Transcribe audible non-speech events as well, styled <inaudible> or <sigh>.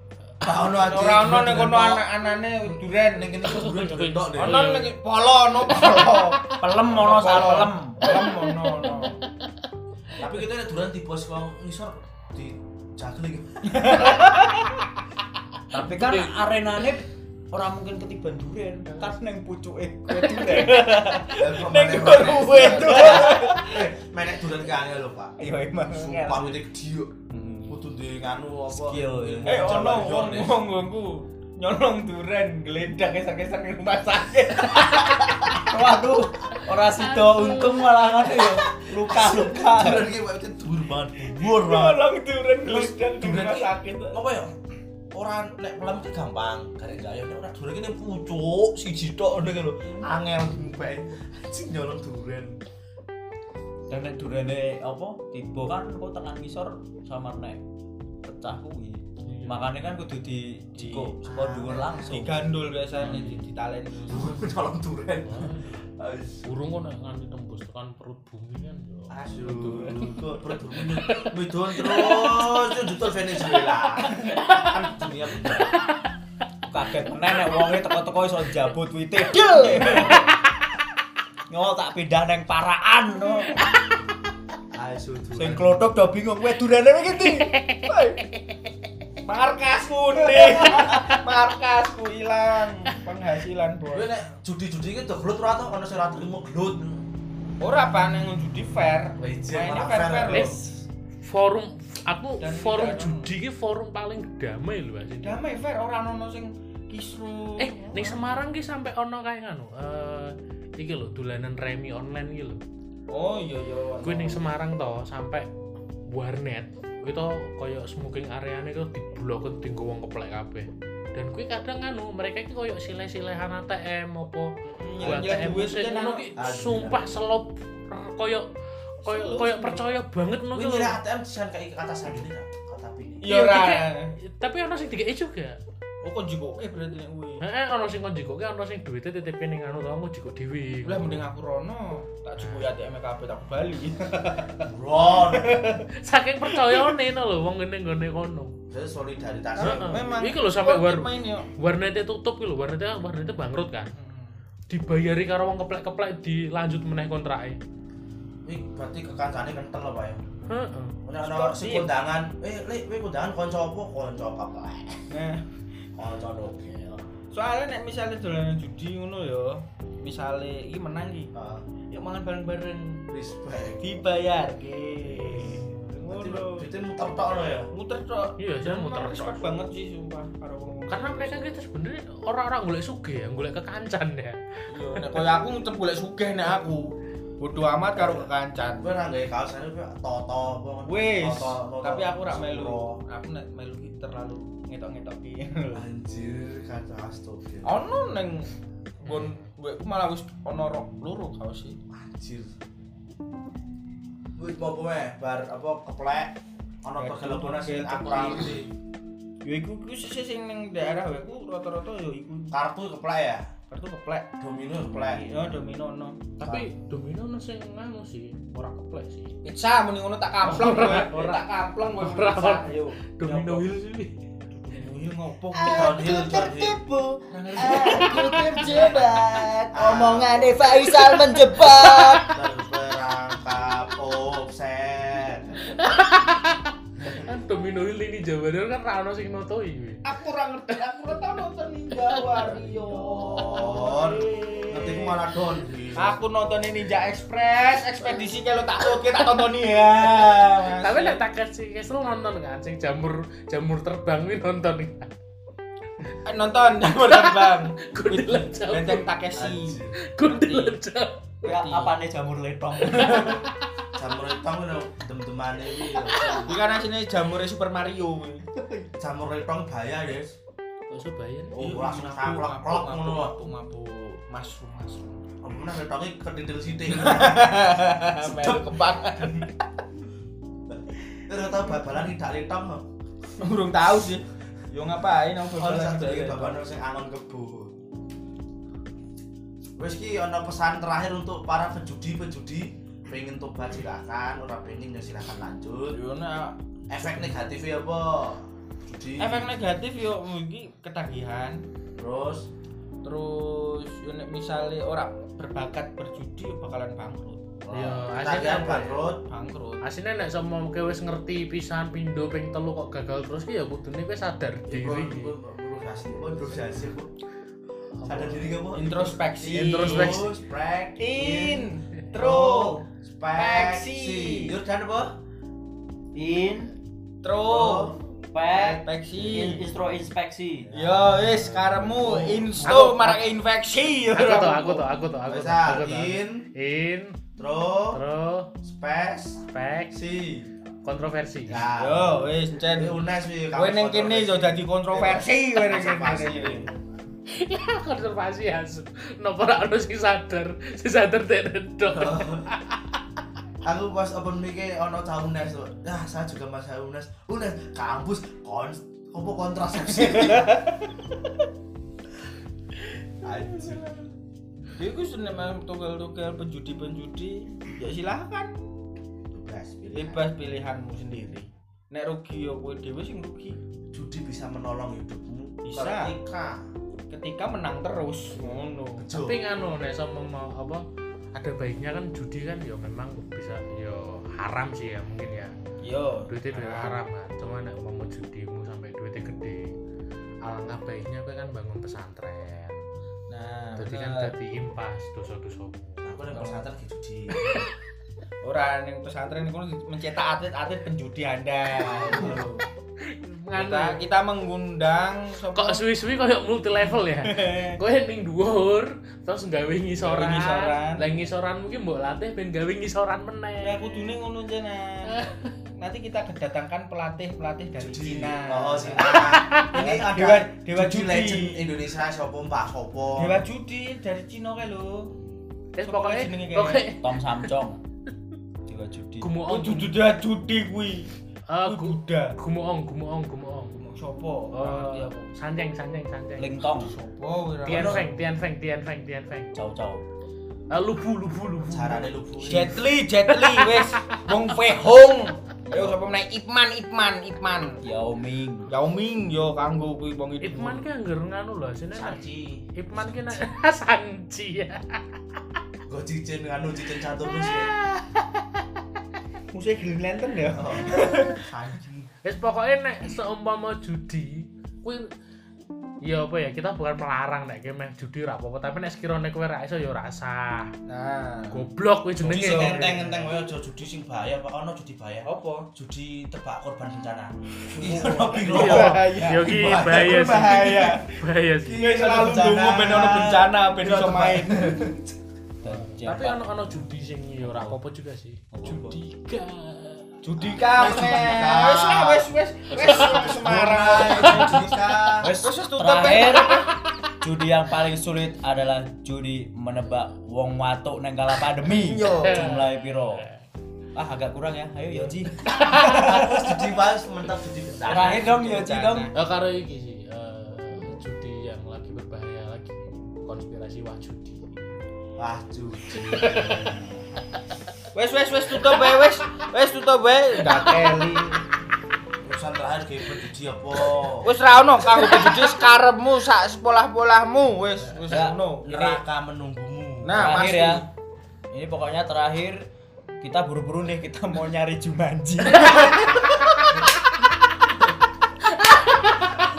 Pak ono aja. Ora ono ning kono Tok. anak-anane durian ning kene <laughs> durian durian tok deh. Ono ning polo ono polo. Pelem ono sal Polo. pelem. Pelem ono ono. Tapi kita nek durian di pos wong ngisor di jagling. Tapi kan arenane ora mungkin ketiban duren, kan ning pucuke kue duren. Nek Kue <laughs> duren. Eh, menek durian ki angel lho, Pak. Ya emang. Sumpah ini gede yuk Kudu di nganu apa Skill, ya. ilmu Eh ono Jawa wong Yone. wong nggo nyolong durian geledak kesak-kesak ning rumah sakit. Waduh, ora sido untung malah ngene yo. Luka-luka. Durian ini waktu itu dur banget Dur banget Nyolong durian geledak di Durian rumah ini- sakit. Apa ya? Orang nek pelem itu gampang Karena gak ya, nek orang durian ini pucuk Siji tok udah gitu Angel baik Anjing nyolong durian Dan nek durene apa? Tiba kan kok tekan ngisor sama nek pecah kuwi. Makane kan kudu di dikuk saka dhuwur langsung. Digandul biasanya ditaleni. Nyolong durian Burung kok nek nganti tembus tekan perut bumi kan ya. Asu, kok perut bumi Midun terus, itu juta Venezuela Kan dunia Kaget meneh nek wonge teko-teko iso njabut wite. Del! Nyo tak pindah neng paraan no. Asu, durian Sing klothok do bingung, kowe durene iki ndi? Markas kuning. Markas ku ilang penghasilan Gue bos. nek judi-judi iki do glut ora to ono sing ra terima glut. Ora panen judi fair. Wajar Mainnya iya, malah fair fair fair, loh. Wis forum aku Dan forum tidak- judi ki forum paling damai lho Mas. Damai fair ora ono sing kisru. Eh, ning Semarang ki sampai ono kae ngono. Eh, iki lho dolanan remi online iki lho. Oh iya iya. ono. Gue ning Semarang to sampai warnet. Gue to koyo smoking areane ku diblokin tinggo wong keplek kabeh. Dan gue kadang anu mereka ki koyo sileh-silehan ATM opo buat Nyilet-nyilet ATM duit sih kan, ngono ono. ki Ah, sumpah selop koyo koyo koyo percaya banget ngono Gue ki lho. nyira ATM disan kayak kata sandi nih, kata pini. Iya ora. dikek- Tapi ono sing dikeki juga. Oh kok jiko eh berarti nek kuwi. Heeh, ana sing kon jikoke, ana sing duwite titipe ning anu to, jikok dhewe. Lah mending aku rono. Tak jiko ya ATM kabeh tak bali. Ron, Saking percayane no lho wong ngene nggone kono. jadi solidaritas. Heeh. Memang. Iki lho sampai Oh, war main yo. warnete tutup iki lho, warnete warnete bangkrut kan. Hmm. Dibayari karo wong keplek-keplek dilanjut meneh kontrake. Wih, berarti kekancane kental apa ya? Heeh. Ono ono si kondangan, eh le, wih kondangan konco apa? Konco apa? Nah, Konco nogel. soalnya nek misalnya dolanan judi ngono yo. Misalnya iki menang iki. Ah, Yuk mangan bareng-bareng. Respect. dibayar ke Berarti berarti muter tok lo ya. muter cok Iya, saya muter, Cok. respect banget sih sumpah karo wong Karena mereka gitu sebenarnya orang-orang golek sugih ya, golek kekancan ya. Iya, nek <laughs> koyo aku muter golek sugih nek aku bodoh amat karo kekancan Gue nang gawe kaos ini gue toto apa? wis Toto, toto. tapi aku ora melu Suro. aku nek melu ki terlalu ngetok-ngetok ki Anjir, kata astagfirullah. <laughs> ono neng nggon gue malah wis ono rok loro kaos sih Anjir. Wis mau kowe bar apa keplek ana Keplek, pegelebone sing keplek. aku ra ngerti. ya iku iku sih sih sing neng daerah wae ku rata-rata ya iku Kartu keplek ya, kartu keplek domino keplek. iya domino ono Tapi domino ono sing nganu sih, ora keplek sih. pizza mending ngono tak kamplong gue tak kamplong gue Ora, pizza. ora. Ayo. Domino wheel sih. Ini ngopong Downhill, downhill. Aku terjebak Ah. Omongannya Faisal menjebak Iya. Terperangkap offset. Kan domino wheel ini jawabannya kan ra ono sing notoi kuwi. Aku ora ngerti, Iya. aku ora tau nonton Ninja Wario. Don. Ngerti ku malah don di. Aku nonton Ninja Express, ekspedisi kalau tak oke tak tonton ya. Tapi nek tak kasih kesel nonton kan sing jamur jamur terbang kuwi nonton kan. Eh, nonton jamur terbang. Kundelan jamur. Benteng Takeshi. Kundelan jamur. Ya, apane jamur letong? Jamur retong lho dem-demane iki. ya. lho. Iki kan asline jamure Super Mario. kuwi. Jamur retong bahaya, Guys. Kok Surabaya nih? Oh, langsung saklek-klek ngono lho. Iya, Mabuk, mabuk, masuk, masuk. Omongna retonge ketitil sithik. Melu kepang. Ora tau babalan tidak letong lho. Urung tahu sih. Yo ngapain aku Ono bal-balan Oh, satu iki dari- babalan sing anon kebo. Wis ki ono pesan terakhir untuk para pejudi-pejudi pengen tobat silakan, ora pengen ya silakan lanjut. Yo nek Efek negatifnya apa? Judi. efek negatif yo mungkin ketagihan. Terus Terus yo nek misale ora berbakat berjudi yo bakalan bangkrut. Iya, akhirnya akhirnya bangkrut. Bangkrut. Asine nek sama kowe wis ngerti pisan pindho ping telu kok gagal terus ki ya kudune kowe sadar Iku diri. iku progresi, iku progresi. oh, Bu. Sadar diri kamu. Introspeksi. Introspeksi. Introspeksi. In. Tro. Introspeksi. Yur dan apa? In Oh. Tro. pek Introspeksi. in- intro inspeksi. Yo wis karemu insto Aku- marak infeksi. Aku tuh, aku tuh, aku tuh, aku tuh, Bisa aku tuh. in In, tro terus spes peks, si. kontroversi. <laughs> Ya. Yo wis Ini cen. unes wih, kamu Kowe ning kene kontroversi. yo dadi kontroversi kowe ning kene. Ya, konservasi asu. Nopo ora ono sing sadar, sing sadar tek redor. Oh, Aku pas open mic e ono cah unes tuh. Nah, saya juga mas saya unes. Unes kampus kon apa kontrasepsi. Anjir. Ya iku seneng tunggal-tunggal penjudi-penjudi. Ya silakan Bebas, pilihan. bebas pilihanmu sendiri. Nek rugi yo kowe dhewe sing rugi. Judi bisa menolong hidupmu. Bisa. Ketika Ketika menang terus ngono. bejo. Tapi nganu nek sama mau apa ada baiknya kan judi kan ya memang bisa ya haram sih ya mungkin ya. Yo. duitnya duit haram kan cuma nek mau judimu sampai duitnya gede alangkah baiknya kowe kan bangun pesantren Nah, jadi kan bener. dadi impas dosa-dosamu Aku ning pesantren gitu di. Orang yang pesantren itu mencetak atlet-atlet penjudi <laughs> Anda. kita, nganu kita mengundang sopo- <laughs> kok suwi-suwi koyo multi level ya kowe ning dhuwur terus gawe ngisoran Gawe ngisoran. lah ngisoran mungkin mbok latih ben gawe ngisoran Ya meneh kudune ngono jenengan. Nanti kita kedatangkan pelatih-pelatih dari Judi. Cina. Oh, sing Cina. Ini ada Dewa Dewa Dewa Judi. Legend Indonesia sapa Mbak sapa. Dewa judi dari Cina kae lho. terus pokoknya jenenge kayak- pokoknya Tom Samcong. Dewa judi. Oh, gumuong judi Dewa judi kuwi. eh, Kuwi gu- Buddha. gumuong gumuong gumuong Sopo? Oh, Ngerti aku. sanjeng sanjeng sanjeng Lingtong. Sopo ora. tianfeng tianfeng tianfeng tianfeng Cao cao. Eh, lubu lubu lubu Carane lubu. Jet Li, Jet Li wis Wong Fei Hong. Yo sapa meneh Ipman, Ipman, Ipman. Yao Ming. Yao Ming yo kanggo kuwi wong itu. Ipman ki anggar nganu lho sini Sanci. Ipman ki nek <laughs> sanji ya. Go cicin nganu cicin catur terus. ya. Musuhe Green Lantern ya. Oh. Sanci. Wis pokoke nek seumpama judi kuwi ya apa ya kita bukan melarang nek kowe meh judi ora apa-apa tapi nek sekirane kowe ora iso ya ora sah. Nah. Goblok kuwi jenenge. Judi sing enteng-enteng wae aja judi sing bahaya, Pak. Ono judi bahaya. Apa? Judi tebak korban bencana. Iya, <laughs> ono piro. Iya. Ya ki bahaya sih. Bahaya. Bahaya sih. Iya selalu ndonga ben ono bencana ben iso main. Tapi anu, ono-ono judi sing ya ora Iya. apa-apa juga sih. Judi ga. Judi kae. Wis lah, wis wis wis Semarang. Judi kan. Wes, Wes, wes, tutup, terakhir judi yang paling sulit adalah judi menebak wong watuk neng kala pandemi. Yo. Jumlahe piro? Ah agak kurang ya. Ayo Yoji. Terus judi pas mentok judi Nah, bencana. Terakhir dong Yoji dong. Ya karo iki sih eh, judi yang lagi berbahaya lagi konspirasi wah judi. Wah, judi. Wes wes wes tutup bae wes. Wes tutup bae. Dakeli. Urusan terakhir kayak judi apa? Wes ra ono kanggo judi sekarepmu sak sepolah-polahmu wes wis Ya, ngono. Neraka menunggumu. Nah, terakhir pasti. ya. Ini pokoknya terakhir kita buru-buru nih kita mau nyari Jumanji.